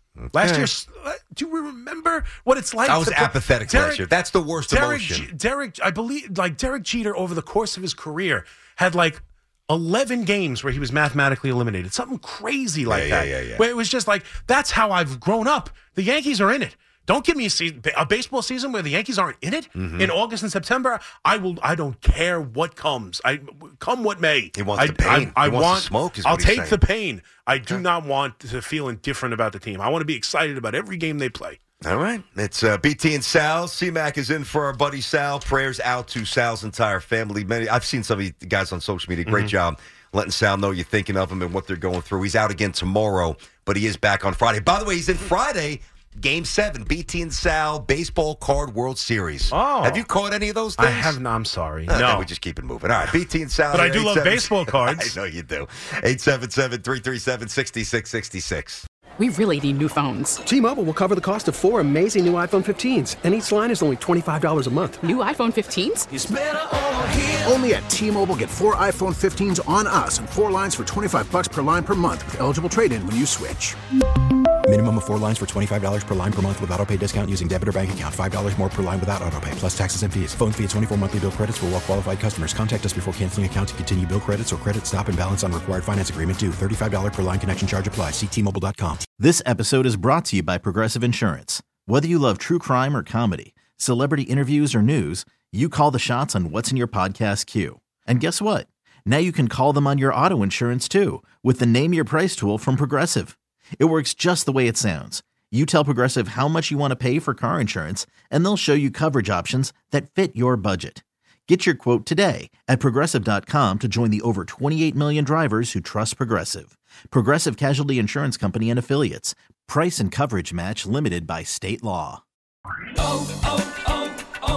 Last Okay. year, uh, do we remember what it's like? I was to play- apathetic Derek- last year. That's the worst Derek, emotion. Je- Derek, I believe, like Derek Jeter, over the course of his career, had like eleven games where he was mathematically eliminated. Something crazy like Yeah, yeah, that. yeah, yeah. Where it was just like, that's how I've grown up. The Yankees are in it. Don't give me a, season, a baseball season where the Yankees aren't in it Mhm. in August and September. I will. I don't care what comes. I come what may. He wants I, the pain. I, I He wants the want smoke is I'll what he's take saying. the pain. I do not want to feel indifferent about the team. I want to be excited about every game they play. All right. It's uh, BT and Sal. C-Mac is in for our buddy Sal. Prayers out to Sal's entire family. Many I've seen some of the guys on social media. Great Mhm. job letting Sal know you're thinking of him and what they're going through. He's out again tomorrow, but he is back on Friday. By the way, he's in Friday, Game 7, BT and Sal Baseball Card World Series. Oh. Have you caught any of those things? I have not. I'm sorry. Uh, then no. we just keep it moving. All right, BT and Sal. But I here, do love 87 baseball cards. I know you do. 877-337-6666. We really need new phones. T-Mobile will cover the cost of four amazing new iPhone 15s, and each line is only twenty-five dollars a month. New iPhone 15s? Only at T-Mobile, get four iPhone 15s on us and four lines for 25 bucks per line per month with eligible trade-in when you switch. Minimum of four lines for $25 per line per month with auto pay discount using debit or bank account. $5 more per line without auto pay, plus taxes and fees. Phone fee at 24 monthly bill credits for all qualified customers. Contact us before canceling account to continue bill credits or credit stop and balance on required finance agreement due. $35 per line connection charge applies. Ctmobile.com. This episode is brought to you by Progressive Insurance. Whether you love true crime or comedy, celebrity interviews or news, you call the shots on what's in your podcast queue. And guess what? Now you can call them on your auto insurance too with the Name Your Price tool from Progressive. It works just the way it sounds. You tell Progressive how much you want to pay for car insurance, and they'll show you coverage options that fit your budget. Get your quote today at progressive.com to join the over 28 million drivers who trust Progressive. Progressive Casualty Insurance Company and Affiliates. Price and coverage match limited by state law.